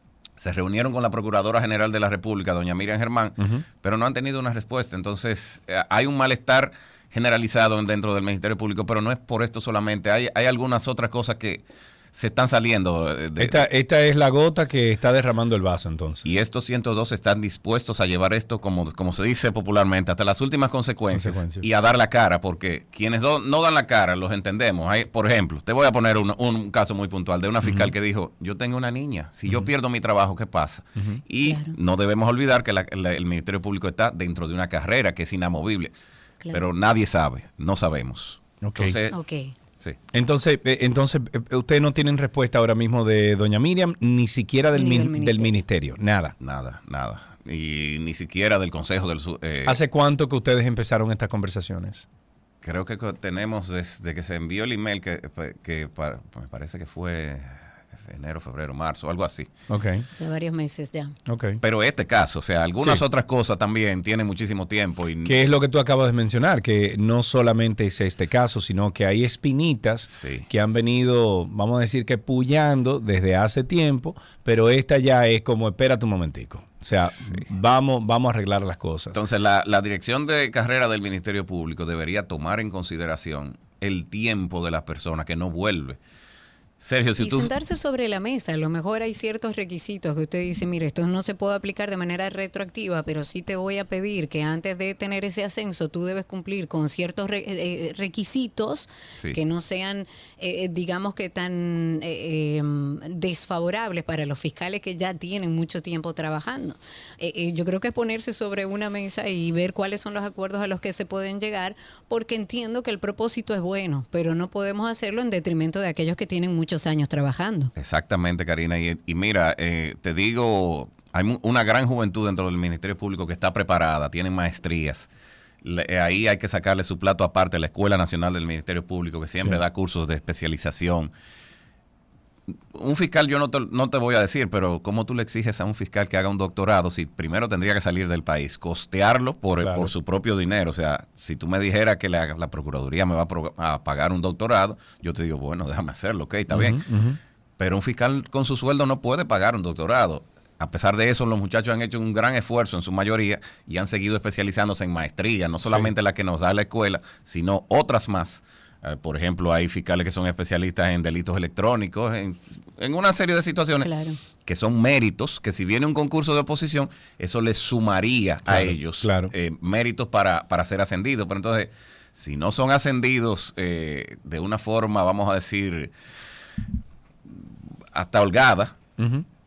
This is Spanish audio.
se reunieron con la Procuradora General de la República, doña Miriam Germán, pero no han tenido una respuesta. Entonces, eh, hay un malestar generalizado en- dentro del Ministerio Público, pero no es por esto solamente. Hay, hay algunas otras cosas que se están saliendo. eh, de- Esta, esta es la gota que está derramando el vaso entonces. y estos 102 están dispuestos a llevar esto, como, como se dice popularmente, hasta las últimas consecuencias, Consecuencias. y a dar la cara, porque quienes do- no dan la cara los entendemos. Hay, por ejemplo, te voy a poner un, un caso muy puntual de una fiscal que dijo, yo tengo una niña, si yo pierdo mi trabajo, ¿qué pasa? Y Claro. no debemos olvidar que la- la- el Ministerio Público está dentro de una carrera que es inamovible, Claro. pero nadie sabe, no sabemos. Ok. Entonces, Ok. Sí. Entonces, eh, entonces eh, ustedes no tienen respuesta ahora mismo de doña Miriam, ni siquiera del, Ni del min- del ministerio, nada. Nada, nada. Y ni siquiera del Consejo del Sur. eh, ¿Hace cuánto que ustedes empezaron estas conversaciones? Creo que tenemos desde que se envió el email, que, que me parece que fue enero, febrero, marzo, algo así. Ok, Hace varios meses ya. ok. Pero este caso, o sea, algunas Sí. otras cosas también tienen muchísimo tiempo. Y ¿Qué es lo que tú acabas de mencionar? Que no solamente es este caso, sino que hay espinitas Sí. que han venido, vamos a decir que pullando desde hace tiempo, pero esta ya es como, espérate un momentico. O sea, vamos, vamos a arreglar las cosas. Entonces, la, la dirección de carrera del Ministerio Público debería tomar en consideración el tiempo de las personas que no vuelve. Sergio, si y tú... sentarse sobre la mesa, a lo mejor hay ciertos requisitos que usted dice, mire, esto no se puede aplicar de manera retroactiva, pero sí te voy a pedir que antes de tener ese ascenso tú debes cumplir con ciertos re- eh, eh, requisitos Sí. que no sean, eh, eh, digamos que tan eh, desfavorables para los fiscales que ya tienen mucho tiempo trabajando. Yo creo que es ponerse sobre una mesa y ver cuáles son los acuerdos a los que se pueden llegar, porque entiendo que el propósito es bueno, pero no podemos hacerlo en detrimento de aquellos que tienen muchos años trabajando. Exactamente, Karina. Y, y mira, eh, te digo, hay una gran juventud dentro del Ministerio Público que está preparada, tienen maestrías. Le- eh, ahí hay que sacarle su plato aparte a la Escuela Nacional del Ministerio Público, que siempre Sí. da cursos de especialización. Un fiscal, yo no te, no te voy a decir, pero ¿cómo tú le exiges a un fiscal que haga un doctorado si primero tendría que salir del país, costearlo por, Claro. por su propio dinero? O sea, si tú me dijeras que la, la Procuraduría me va a, pro- a pagar un doctorado, yo te digo, bueno, déjame hacerlo, ok, está bien. Pero un fiscal con su sueldo no puede pagar un doctorado. A pesar de eso, los muchachos han hecho un gran esfuerzo en su mayoría y han seguido especializándose en maestría, no solamente la que nos da la escuela, sino otras más. Eh, por ejemplo, hay fiscales que son especialistas en delitos electrónicos, en, en una serie de situaciones Claro. que son méritos, que si viene un concurso de oposición, eso les sumaría a ellos claro. eh, méritos para, para ser ascendidos. Pero entonces, si no son ascendidos eh, de una forma, vamos a decir, hasta holgada,